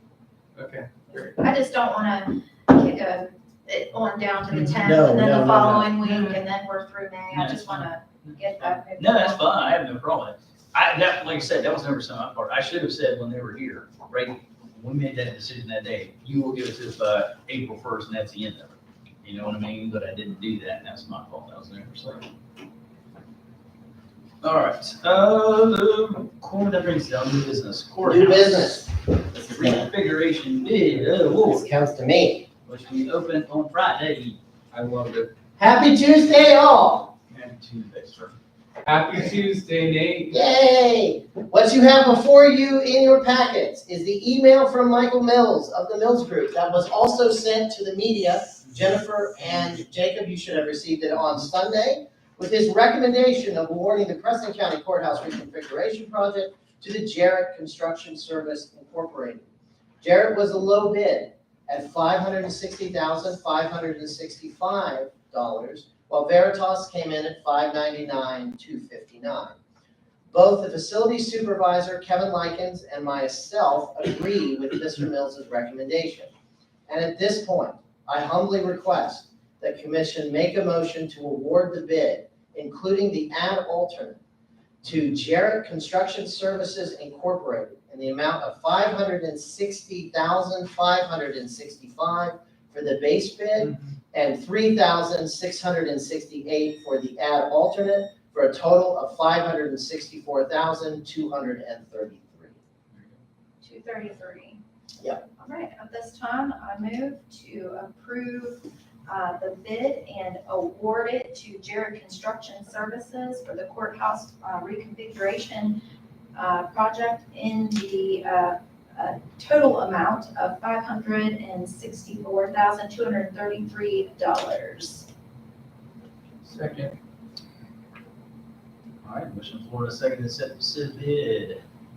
Okay. I just don't wanna kick a, it on down to the tenth, Mm, No, and then no, no, the no. following week, and then we're through May, No, I it's just wanna get that. No, that's fine, I have no problem with it. I, that, like I said, that was never some of my part, I should have said when they were here, right, when we made that decision that day, you will give us this by April first, and that's the end of it. You know what I mean, but I didn't do that, and that's my fault, that was never so. All right, uh, Corey, that brings down new business, courthouse. New business. This is gonna- Reconfiguration bid, oh, Lord, This comes to me. which we opened on Friday, I love it. Happy Tuesday, all. and Tuesday, sir. Happy Tuesday, Nate. Yay! What you have before you in your packets is the email from Michael Mills of the Mills Group that was also sent to the media. Jennifer and Jacob, you should have received it on Sunday with his recommendation of awarding the Preston County Courthouse reconfiguration project to the Jarrett Construction Service Incorporated. Jarrett was a low bid at five hundred and sixty thousand, five hundred and sixty-five dollars, while Veritas came in at five ninety-nine, two fifty-nine. Both the facility supervisor, Kevin Likens, and myself agree with Mr. Mills's recommendation. And at this point, I humbly request that commission make a motion to award the bid, including the ad alternate, to Jarrett Construction Services Incorporated in the amount of five hundred and sixty thousand, five hundred and sixty-five for the base bid and three thousand, six hundred and sixty-eight for the ad alternate for a total of five hundred and sixty-four thousand, two hundred and thirty-three. Two thirty-three. Yeah. All right, at this time, I move to approve, uh, the bid and award it to Jared Construction Services for the courthouse uh, reconfiguration, uh, project in the, uh, uh, total amount of five hundred and sixty-four thousand, two hundred and thirty-three dollars. Second. All right, motion on Florida, second, accept the said bid.